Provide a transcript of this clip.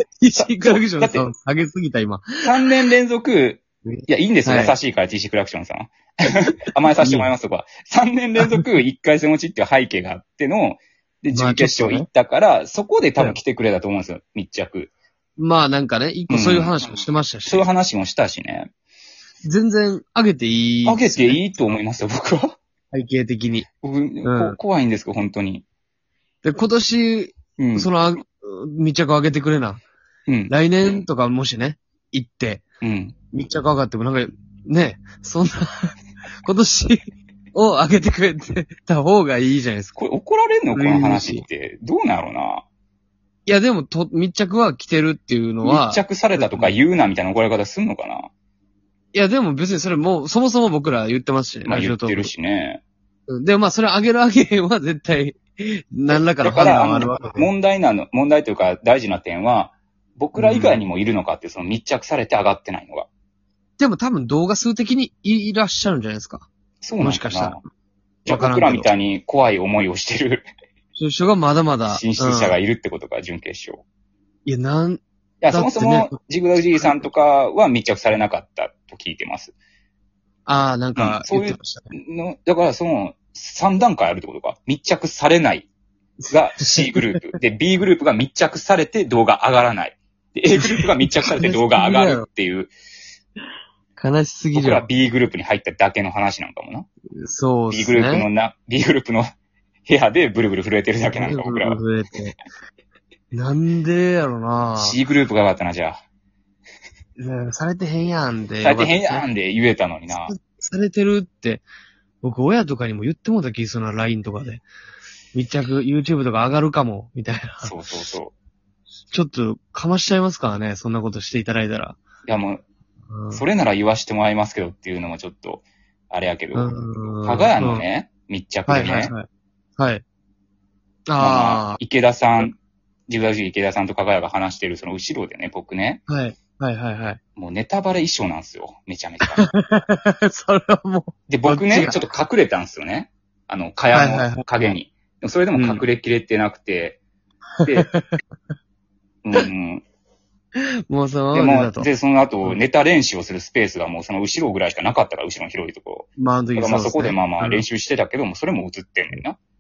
石井クラクションださん下げすぎた、今。 3年連続、いや、いいんですよ。はい優しいから、TC クラクションさん。 甘えさせてもらいますとか。3年連続1回戦落ちっていう背景があっての、で、まあ準決勝行ったから、そこで多分来てくれたと思うんですよ、密着。まあなんかね、一個そういう話もしてましたしそうい。う話もしたしね。全然上げていい。あげていいと思いますよ、僕は。 背景的に。僕、こ怖いんですけど、本当に。で、今年、うん。その、あ密着上げてくれな。うん。来年とかもしね、行って、うん。密着上がってもなんか、ね、そんな、 今年を上げてくれてた方がいいじゃないですか。これ怒られんのこの話って。どうなんやろういや、でも、と、密着は来てるっていうのな。は密、着されたとか言うなみたいな怒られ方すんのかないや、でも別にそれもう、そもそも僕ら言ってますしね、まあラジ言オっトてーるク。しね。うんで、まあ、それ上げる上げへんは絶対何らかのだ判から、断がああるのわけで。問題なの、問題というか大事な点は、僕ら以外にもいるのかっていう、その密着されて上がってないのが。でも多分動画数的にいらっしゃるんじゃないですか。そうなんもしかしたらら。じゃあわからん僕けどらみたいに怖い思いをしてるそういう人がまだまだ。進出者がいいるってことか、準決勝。いや、なん、いや、だそってもねそも、ジグザグジギーさんとかは密着されなかったと聞いてます。ああ、なんうんかそうい言うってましたね。のだから、その、3段階あるってことか。密着されないが C グループ。で、B グループが密着されて動画上がらない。で、A グループが密着されて動画上がるっ ていう、悲しすぎ僕るらよ。 B グループに入っただけの話なんかもな。そうで B すグね。ループのな、B グループの 部屋でブルブル震えてるだけなんか、僕らは。増えて。なんでやろな C グループが上がったな、じゃあ。うんされてへんやんで。大変やん。んで言えたのにな。されてるって、僕親とかにも言ってもうた気するな、LINE とかで。密着、YouTube とか上がるかも、みたいな。そうそうそう。ちょっと、かましちゃいますからね、そんなことしていただいたら。いや、もうう、んそれなら言わしてもらいますけどっていうのもちょっと、あれやけど。うん加賀屋のね、密着うんはでいはいね。はい。はい。まああ、池田さん、ジグザグジギー池田さんと加賀谷が話してるその後ろでね、僕ね、あ、はい。はいはいはい。もうネタバレ衣装なんですよ。めちゃめち ゃ。それはもで、僕どっねち、がちょっと隠れたんですよね。あの、蚊はいはい帳はの影に。でもそれでも隠れきれてなく て、で、うんうん、う、もうそのでままもだと。で、その後、ネタ練習をするスペースがもうその後ろぐらいしかなかったから、後ろの広いとこまあ、あのろ。だ時からまあそこでまあまあ練習。習してたけども、それも映って んねんな。